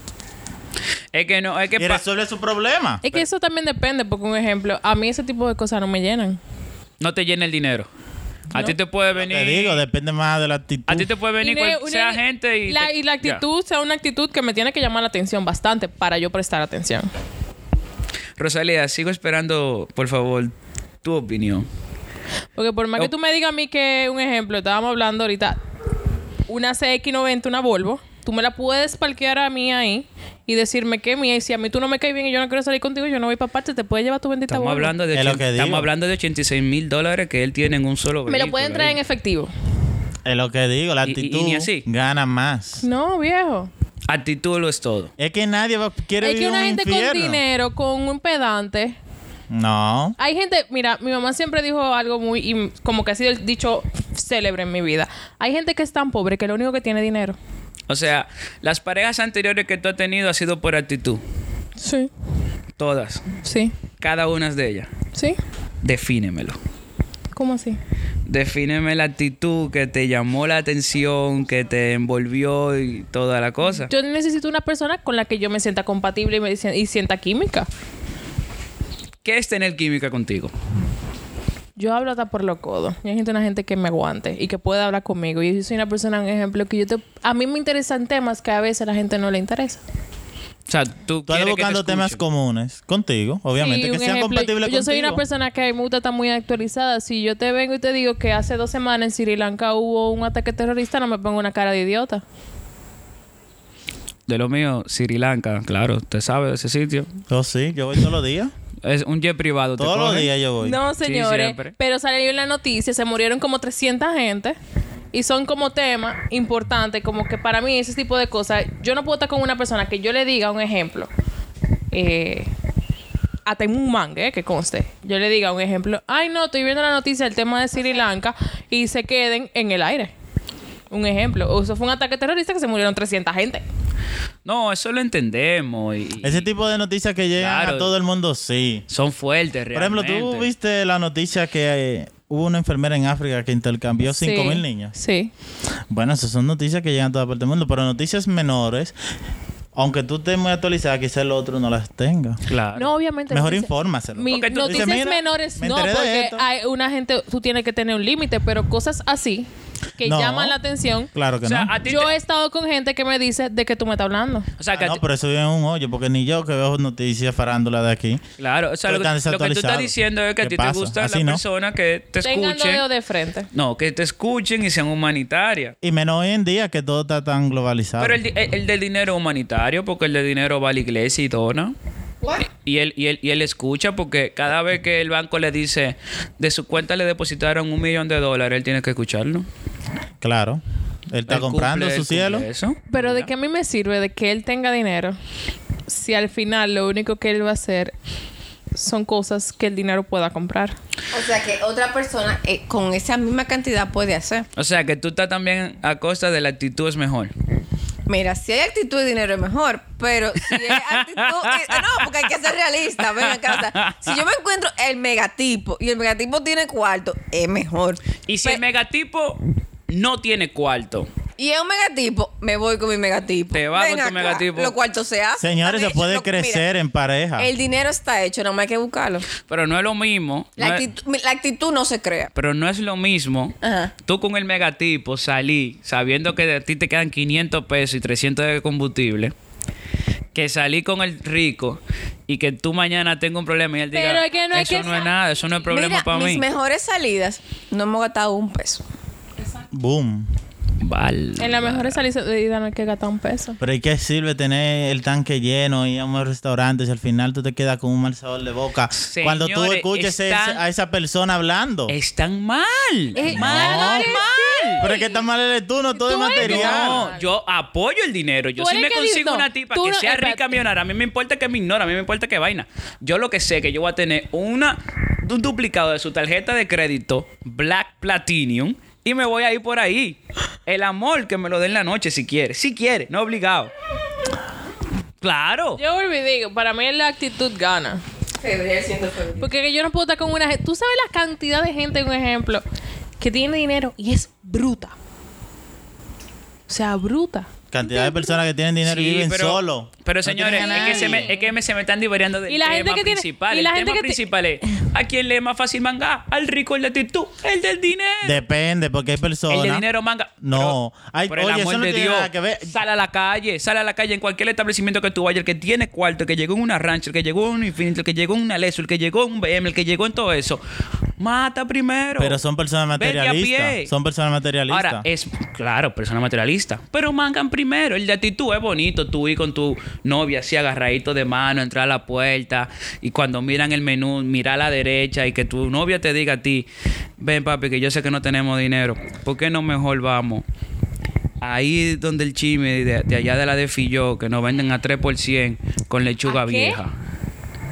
Es que no, es que Y pa- Eh, resuelve su problema. Es que eso también depende, porque un ejemplo, a mí ese tipo de cosas no me llenan. no te llena el dinero. A ti te puede venir. Te digo, depende más de la actitud. a ti te puede venir Una- cual una- sea gente y. la, te- y la Ya. actitud sea una actitud que me tiene que llamar la atención bastante para yo prestar atención. Rosalía, sigo esperando, por favor, tu opinión. Porque por más que Oh. tú me digas a mí que, un ejemplo, estábamos hablando ahorita, una CX90, una Volvo, tú me la puedes parquear a mí ahí y decirme que mía, y si a mí tú no me caes bien y yo no quiero salir contigo, yo no voy para parte, te puedes llevar tu bendita Estamos Volvo. hablando, de Es lo ochen- que digo. estamos hablando de 86 mil dólares que él tiene en un solo me lo pueden vehículo ¿eh? traer ahí. en efectivo. Es lo que digo, la Y- y- y actitud ni así. gana más. No, viejo. Actitud lo es todo. Es que nadie va- quiere Es vivir que una un gente infierno. con dinero, con un pedante, No. Hay gente, mira, mi mamá siempre dijo algo muy, y como que ha sido el dicho célebre en mi vida. Hay gente que es tan pobre que lo único que tiene es dinero. O sea, las parejas anteriores que tú has tenido ha sido por actitud. Sí, Todas. sí, Cada una de ellas. sí. Defínemelo. ¿Cómo así? Defíneme la actitud que te llamó la atención, que te envolvió y toda la cosa. Yo necesito una persona con la que yo me sienta compatible y, me sien- y sienta química. ¿Qué es tener química contigo? Yo hablo hasta por los codos. Yo necesito una gente que me aguante y que pueda hablar conmigo. Y yo soy una persona, un ejemplo, que yo te... A mí me interesan temas que a veces a la gente no le interesa. O sea, tú, Tú andas quieres que te buscando temas escuchen. comunes contigo, obviamente, Sí, que un sean ejemplo, compatibles Yo soy una contigo. persona que me gusta estar muy actualizada. Si yo te vengo y te digo que hace dos semanas en Sri Lanka hubo un ataque terrorista, no me pongo una cara de idiota. De lo mío, Sri Lanka, claro, te sabes de ese sitio. Oh, sí, yo voy todos los días. Es un jet privado. te Todos los cogen. días yo voy. No, Sí, señores. siempre. pero salió en la noticia, se murieron como 300 gente. Y son como temas importantes, como que para mí ese tipo de cosas. Yo no puedo estar con una persona que yo le diga un ejemplo. Eh, hasta en un mangue, eh, que conste. Yo le diga un ejemplo. Ay, no, estoy viendo la noticia del tema de Sri Lanka y se queden en el aire. Un ejemplo. O eso fue un ataque terrorista que se murieron 300 gente. No, eso lo entendemos. Y, Ese tipo de noticias que llegan Claro. a todo el mundo, sí. Son fuertes, Por realmente. ejemplo, tú viste la noticia que eh, hubo una enfermera en África que intercambió 5.000 Sí. niños. Sí. Bueno, esas son noticias que llegan a toda parte del mundo, pero noticias menores, aunque tú estés muy actualizada, quizás el otro no las tenga. Claro. No, obviamente. Mejor noticia- infórmaselo. Mi- Porque tú- noticias dices, mira, menores me no, enteré de porque esto. hay una gente, tú tienes que tener un límite, pero cosas así que No. llaman la atención. Claro que o sea, no. a ti Yo te- he estado con gente que me dice de que tú me estás hablando. o sea, que Ah, a no, ti- pero eso viene un hoyo, porque ni yo que veo noticias farándula de aquí. Claro, o sea, lo, Pero tan que- lo que tú estás desactualizado. diciendo es que a ¿Qué ti pasa? te gustan las Así no. personas que te Tengan dedo escuchen. de frente. No, que te escuchen y sean humanitarias. Y menos hoy en día que todo está tan globalizado. Pero el, di- el, el del dinero es humanitario, porque el de dinero va a la iglesia y dona. Y él, y, él, y él escucha porque cada vez que el banco le dice de su cuenta le depositaron un millón de dólares, él tiene que escucharlo. Claro. Él está Él comprando cumple- su él cumple cielo. Eso. Pero de qué a mí me sirve de que él tenga dinero si al final lo único que él va a hacer son cosas que el dinero pueda comprar. O sea que otra persona eh, con esa misma cantidad puede hacer. O sea, que tú estás también a costa de la actitud es mejor. Mira, si hay actitud de dinero es mejor, pero si hay actitud. eh, no, porque hay que ser realista. Ven acá, o sea, si yo me encuentro el megatipo y el megatipo tiene cuarto, es mejor. Y si Pe- el megatipo no tiene cuarto, y es un megatipo, me voy con mi megatipo. Te vas Ven con tu acá, megatipo. Los cuartos se hacen. Señores, se Está puede hecho, lo- crecer mira, en pareja. el dinero está hecho, nada más hay que buscarlo. pero no es lo mismo. La, no es- actitud, mi- la actitud no se crea. pero no es lo mismo. Ajá. Tú con el megatipo salí sabiendo que de ti te quedan 500 pesos y 300 de combustible. Que salí con el rico y que tú mañana tengo un problema y él diga, Pero es que no es eso que- no es nada, eso no es problema Mira, para mis mí. mejores salidas no hemos gastado un peso. Boom. Vale. En la mejor salida de vida no hay que gastar un peso. Pero ¿y qué sirve tener el tanque lleno, ir a unos restaurantes y al final tú te quedas con un mal sabor de boca? Cuando tú Señores, escuches está- ese- a esa persona hablando. Están mal. Eh, mal, no. mal. Pero es que está mal el turno, todo el Tú eres- material. No, yo apoyo el dinero. Yo Tú si eres me que consigo no, una tipa tú que no- sea espérate. rica millonaria, a mí me importa que me ignora, a mí me importa que vaina. Yo lo que sé que yo voy a tener una un duplicado de su tarjeta de crédito Black Platinum y me voy a ir por ahí. El amor que me lo den la noche si quiere, si quiere, no obligado. Claro. Yo vuelvo y digo, para mí la actitud gana. Porque yo no puedo estar con una gente. Tú sabes la cantidad de gente, un ejemplo, que tiene dinero y es bruta. O sea, bruta. Cantidad de personas que tienen dinero y Sí, viven pero- solo. Pero señores, tienen a es, que se nadie. me, es que me- se me están divariando del Y la tema gente que tiene- principal. y la el gente tema que ti- principal es, ¿a quién le es más fácil manga? Al rico, el de actitud, el del dinero. Depende, porque hay el personas. de dinero manga. No. Pero, Ay, por el oye, amor eso no de tiene Dios. nada que ver. Sal a la calle, sal a la calle en cualquier establecimiento que tú vayas, el que tiene cuarto, el que llegó en una rancho, el que llegó en un infinito, el que llegó en una leso, el que llegó en un BM, el que llegó en todo eso. Mata primero. Pero son personas Vete a pie. materialistas. Son personas materialistas. Ahora, es claro, persona materialista. Pero mangan primero. El de actitud es bonito. Tú ir con tu novia así agarradito de mano, entrar a la puerta. Y cuando miran el menú, mira a la derecha. Y que tu novia te diga a ti: Ven, papi, que yo sé que no tenemos dinero. ¿Por qué no mejor vamos? Ahí donde el chisme de, de allá de la de Filló, que nos venden a 3 por 100 con lechuga ¿A qué? vieja.